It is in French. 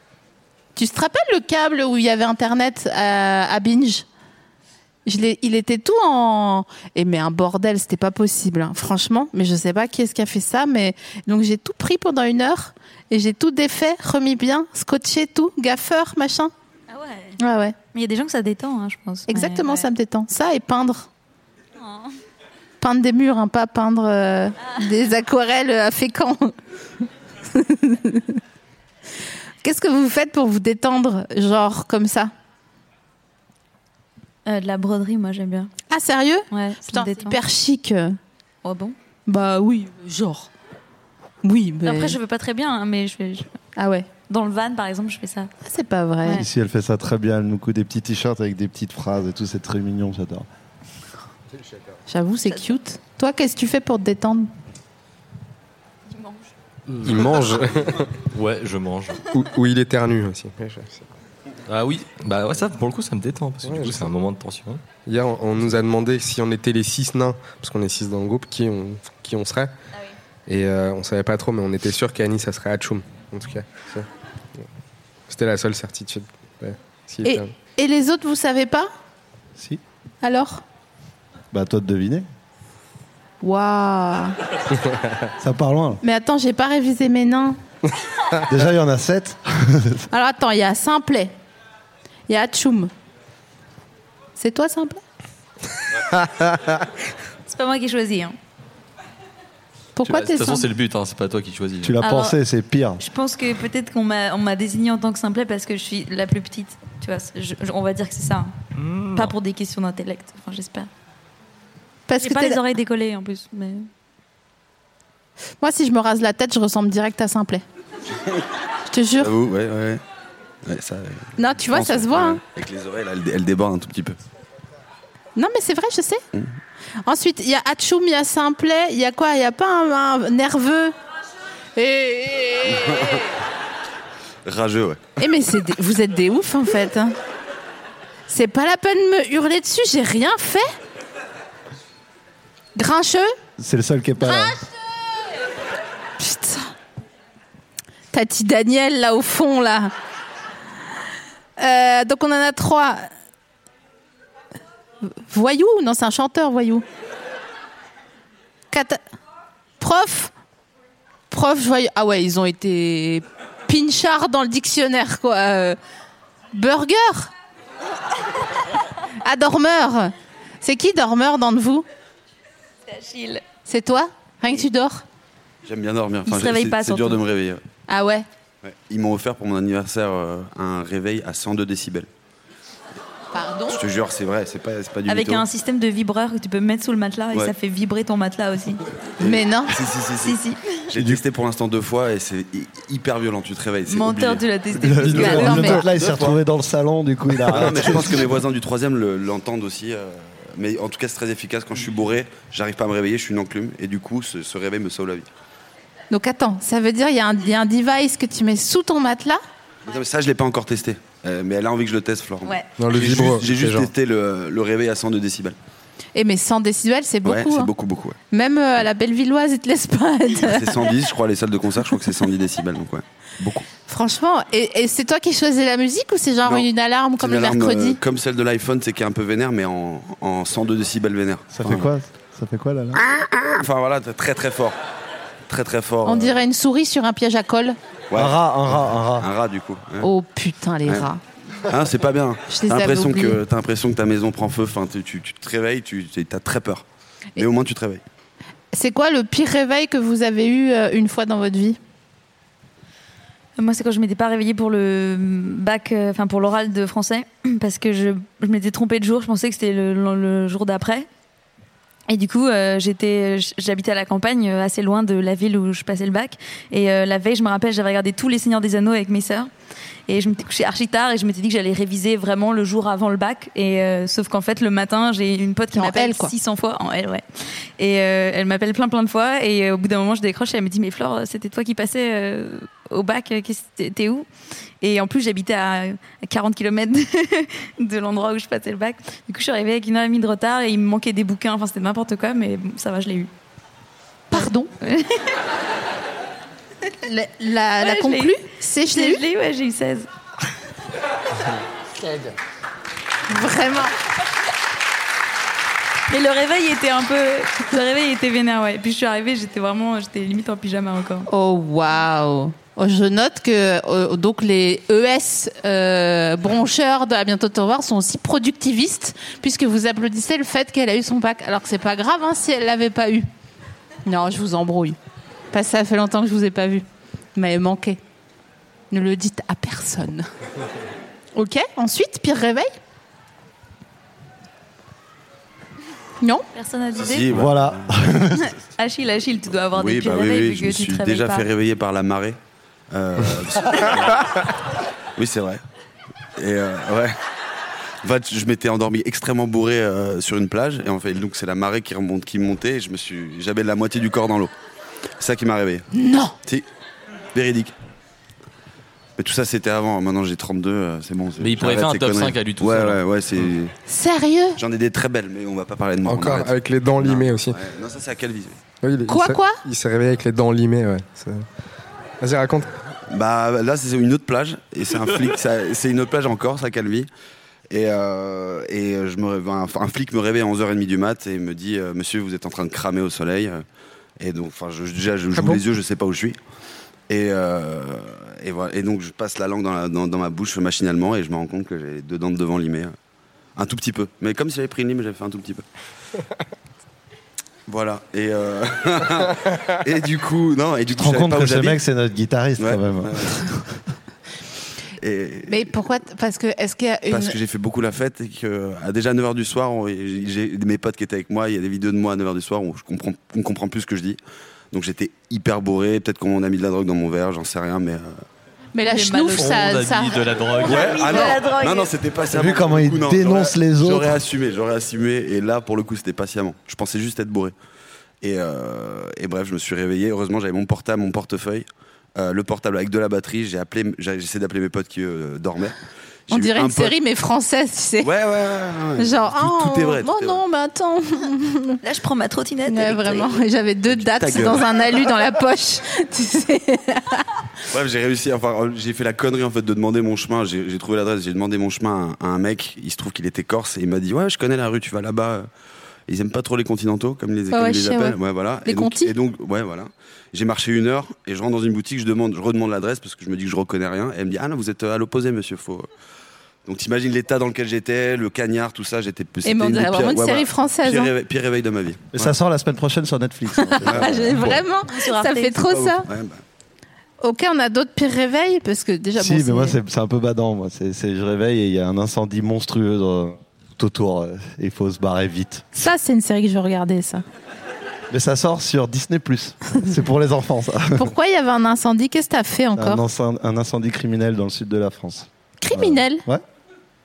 Tu te rappelles le câble où il y avait Internet euh, à, à Binge Je l'ai- Il était tout en. Et mais un bordel, c'était pas possible, hein, franchement. Mais je sais pas qui est-ce qui a fait ça. Mais donc j'ai tout pris pendant une heure et j'ai tout défait, remis bien, scotché tout, gaffeur, machin. Ah ouais. Ouais, ouais. Mais il y a des gens que ça détend, hein, je pense. Exactement, ça me détend. Ça et peindre. Oh. Peindre des murs, hein, pas peindre euh, des aquarelles euh, à fécamp. Qu'est-ce que vous faites pour vous détendre, genre comme ça Euh, de la broderie, moi j'aime bien. Ah, sérieux Ouais, ça Putain, me c'est détend. hyper chic. Oh bon Bah oui, genre. Oui, mais. Après, je veux pas très bien, hein, mais je fais. je- Ah ouais Dans le van, par exemple, je fais ça. C'est pas vrai. Ici, elle fait ça très bien. Elle nous coud des petits t-shirts avec des petites phrases et tout. C'est très mignon, j'adore. J'avoue, c'est cute. Toi, qu'est-ce que tu fais pour te détendre Il mange. ouais, je mange. Ou, ou il éternue aussi. Ah oui, bah ouais, ça, pour le coup, ça me détend parce que du coup, c'est un moment de tension. Hier, on, on nous a demandé si on était les six nains, parce qu'on est six dans le groupe, qui on, qui on serait. Ah Et euh, on savait pas trop, mais on était sûr qu'Annie, ça serait Hachoum, en tout cas. Ça. C'était la seule certitude. Ouais. Si, et, euh, et les autres, vous savez pas Si. Alors Bah, toi de deviner. Waouh ça part loin. Mais attends, j'ai pas révisé mes nains. là. Déjà, il y en a sept. Alors attends, il y a Simplet. Il y a Atchoum. C'est toi Simplet C'est pas moi qui choisis. hein. Pourquoi Tu- De t'es toute façon, Simplet c'est le but, hein, c'est pas toi qui choisis. Tu l'as Alors- pensé, c'est pire. Je pense que peut-être qu'on m'a on m'a désignée en tant que simplet parce que je suis la plus petite. Tu vois, c'est- je- je- on va dire que c'est ça. hein. Hmm. Pas pour des questions d'intellect, enfin j'espère. Parce J'ai que pas t'es les la- oreilles décollées en plus. Mais... Moi, si je me rase la tête, je ressemble direct à Simplet. je te jure. J'avoue, ouais, ouais. Ouais, ça, ouais. Non, tu vois, pense, ça se voit. ouais. hein. Avec les oreilles, là, elle, elle déborde un tout petit peu. Non, mais c'est vrai, je sais. Ensuite, il y a Atchoum, il y a Simplet, il y a quoi Il y a pas un, un nerveux Eh, eh, eh, Rageux, ouais. eh. Eh, mais c'est des- vous êtes des oufs en fait. hein. C'est pas la peine de me hurler dessus, j'ai rien fait. Grincheux C'est le seul qui est pas là. Putain. Tati Daniel, là, au fond, là. Euh, donc, on en a trois. Voyou Non, c'est un chanteur, voyou. Cata- Prof Prof, je voyais- Ah ouais, ils ont été pinchards dans le dictionnaire, quoi. Euh, Burger Ah, dormeur C'est qui dormeur d'entre vous C'est Achille. C'est toi Rien que tu dors J'aime bien dormir. Il se j'ai- réveille c'est- pas, C'est dur de surtout. me réveiller. ouais. Ah ouais Ouais. Ils m'ont offert pour mon anniversaire euh, un réveil à 102 décibels. Pardon Je te jure, c'est vrai, c'est pas, c'est pas du Avec mytho. un système de vibreur que tu peux mettre sous le matelas et Ouais. ça fait vibrer ton matelas aussi. Mais non Si, si, si. si. Si, si. J'ai testé pour l'instant deux fois et c'est hy- hyper violent. Tu te réveilles. c'est Menteur, obligé. tu l'as testé. Le, le- Ouais, le- non, mais- là, il s'est Deux fois. retrouvé dans le salon, du coup, il a Ah non, mais je pense que mes voisins du troisième le- l'entendent aussi. euh, Mais en tout cas, c'est très efficace. Quand je suis bourré, j'arrive pas à me réveiller, je suis une enclume. Et du coup, ce, ce réveil me sauve la vie. Donc attends, ça veut dire il y, a un- il y a un device que tu mets sous ton matelas Non, mais ça, je l'ai pas encore testé. Euh, mais elle a envie que je le teste, Florent. Ouais. Non, le J'ai vibro, juste, j'ai c'est juste genre. testé le, le réveil à 102 décibels. Et mais 100 décibels, c'est beaucoup. ouais, c'est hein. beaucoup, beaucoup. ouais. Même euh, à la Bellevilloise, ils te laissent pas. C'est 110, je crois, les salles de concert, je crois que c'est 110 décibels. Donc, ouais. Franchement, et, et c'est toi qui choisis la musique ou c'est genre Non. une alarme comme C'est le une alarme, mercredi euh, comme celle de l'iPhone, c'est qui est un peu vénère, mais en, en 102 décibels vénère. Ça fait quoi Ça fait quoi là, Ah, là Enfin voilà, t'es très très fort. Très très fort. euh, On dirait une souris sur un piège à colle. Un rat, un rat, un rat. Un rat, du coup. ouais. Oh putain, les Ouais. rats. Hein, c'est pas bien. Je les T'as avais l'impression que oubliés. t'as l'impression que ta maison prend feu. Enfin, tu, tu- tu te réveilles, tu as très peur. Mais au moins tu te réveilles. C'est quoi le pire réveil que vous avez eu euh, une fois dans votre vie Moi, c'est quand je m'étais pas réveillée pour le bac, euh, enfin pour l'oral de français, parce que je, je m'étais trompée de jour. Je pensais que c'était le, le- le jour d'après. Et du coup, euh, j'étais, j'habitais à la campagne, euh, assez loin de la ville où je passais le bac. Et euh, la veille, je me rappelle, j'avais regardé tous les Seigneurs des Anneaux avec mes sœurs. Et je m'étais couchée archi tard et je m'étais dit que j'allais réviser vraiment le jour avant le bac. Et euh, sauf qu'en fait, le matin, j'ai une pote qui En m'appelle L, quoi. 600 fois en elle, ouais. Et euh, elle m'appelle plein plein de fois. Et euh, au bout d'un moment, je décroche et elle me dit Mais Flore, c'était toi qui passais euh, au bac, euh, qu'est-ce- t'es- t'es où Et en plus, j'habitais à, à 40 km de l'endroit où je passais le bac. Du coup, je suis arrivée avec une heure et demie de retard et il me manquait des bouquins. Enfin, c'était n'importe quoi, mais bon, ça va, je l'ai eu. Pardon La, la, la Ouais, je l'ai conclue eu. C'est je Je l'ai eu l'ai eu, ouais, j'ai eu 16. Vraiment. Mais le réveil était un peu. Le réveil était vénère, ouais. Puis je suis arrivée, j'étais vraiment. J'étais limite en pyjama encore. Oh waouh Oh, Je note que euh, donc les ES euh, broncheurs de À bientôt te revoir sont aussi productivistes puisque vous applaudissez le fait qu'elle a eu son bac alors que c'est pas grave hein, si elle l'avait pas eu. Non, je vous embrouille. Parce que ça fait longtemps que je vous ai pas vu. Vous m'avez manqué. Ne le dites à personne. Ok. Ensuite, pire réveil. Non. Personne n'a d'idée. Si, bah, Voilà. Achille, Achille, tu dois avoir oui, des pires bah oui, réveils oui, vu je que me tu suis te réveilles déjà pas. fait réveiller par la marée. Euh, oui, c'est vrai. Et euh, ouais. En fait, je m'étais endormi extrêmement bourré euh, sur une plage et en fait, donc c'est la marée qui remonte, qui montait. Et je me suis, j'avais la moitié du corps dans l'eau. C'est ça qui m'a réveillé. Non. Si, véridique. Mais tout ça, c'était avant. Maintenant, j'ai 32, euh, c'est bon. c'est- Mais il pourrait j'arrête faire un ces top conneries. 5 à lui tout ouais, seul, hein. Ouais, ouais, c'est. Sérieux J'en ai des très belles, mais on va pas parler de moi. on Encore arrête. avec les dents limées aussi. Ouais, Non, ça, c'est à quelle vie Oui, il- il Quoi, s'est- quoi Il s'est réveillé avec les dents limées, ouais. C'est- Vas-y, raconte. Bah là, c'est une autre plage et c'est un flic. ça- c'est une autre plage encore, ça Calvi. Et, euh, et je me réveille- un, un flic me réveille à 11h30 du mat et me dit euh, Monsieur, vous êtes en train de cramer au soleil. Et donc, enfin, je, déjà, Ah je j'ouvre bon les yeux, je sais pas où je suis. Et, euh, et, voilà. et donc, je passe la langue dans, la- dans- dans ma bouche machinalement et je me rends compte que j'ai deux dents de devant limées. Un tout petit peu. Mais comme si j'avais pris une lime, j'avais fait un tout petit peu. Voilà. Et, euh, et du coup, non, et du Tu te coup, rends je savais compte pas que où ce j'habite. mec, c'est notre guitariste Ouais, quand même. ouais. Et- Mais pourquoi t- Parce que est-ce qu'il y a une parce que j'ai fait beaucoup la fête et que à déjà 9h du soir, on- j'ai j'ai mes potes qui étaient avec moi, il y a des vidéos de moi à 9h du soir où je comprends, on comprend plus ce que je dis. Donc j'étais hyper bourré, peut-être qu'on a mis de la drogue dans mon verre, j'en sais rien, mais... euh, Mais la schnouf, ça, ça- la drogue. ah de la non, drogue. non, non, c'était pas T'as sciemment. vu comment pour le il coup, non, dénonce j'aurais- les autres J'aurais assumé, j'aurais assumé, et là, pour le coup, c'était pas sciemment. Je pensais juste être bourré. Et, euh, et bref, je me suis réveillé. Heureusement, j'avais mon portable, mon portefeuille, euh, le portable avec de la batterie. J'ai appelé, j'ai essayé d'appeler mes potes qui eux, dormaient. J'ai On eu dirait un une pote- série, mais française, tu sais. Ouais, ouais, ouais, ouais. Genre, tout, oh, tout est vrai. tout bon, est vrai. non, mais attends. Là, je prends ma trottinette. Ouais, électrique. vraiment, j'avais deux dates gueule. dans un alu dans la poche. Tu sais. Bref, j'ai réussi. Enfin, euh, j'ai fait la connerie en fait de demander mon chemin. J'ai j'ai trouvé l'adresse. J'ai demandé mon chemin à à un mec. Il se trouve qu'il était corse et il m'a dit ouais, je connais la rue. Tu vas là-bas. Ils aiment pas trop les continentaux comme les, Ah comme ouais, ils les chier, appellent. ouais. Ouais, voilà. Les et donc, contis. et donc, ouais, voilà. J'ai marché une heure et je rentre dans une boutique. Je demande, je redemande l'adresse parce que je me dis que je reconnais rien. Et elle me dit ah non, vous êtes euh, à l'opposé, monsieur. Faut. Donc t'imagines l'état dans lequel j'étais, le cagnard, tout ça. J'étais. c'était mais on une des dirait vraiment pires- une série française, Pire, hein. réveil, pire réveil de ma vie. Et ça sort la semaine prochaine sur Netflix. hein. Ah, J'ai Vraiment, Sur Arte. ça fait trop Pas ouf. ça. Ouais, bah. Ok, on a d'autres pires réveils parce que déjà. si, bon, mais moi, c'est- c'est c'est un peu badant. Moi. c'est c'est- je réveille et il y a un incendie monstrueux dans- tout autour. euh, et Il faut se barrer vite. Ça, c'est une série que je regardais, ça. Mais ça sort sur Disney+. c'est pour les enfants, ça. Pourquoi il y avait un incendie Ah, Qu'est-ce que t'as fait Un, encore euh, incen- un incendie criminel dans le sud de la France. Criminel Euh, Ouais.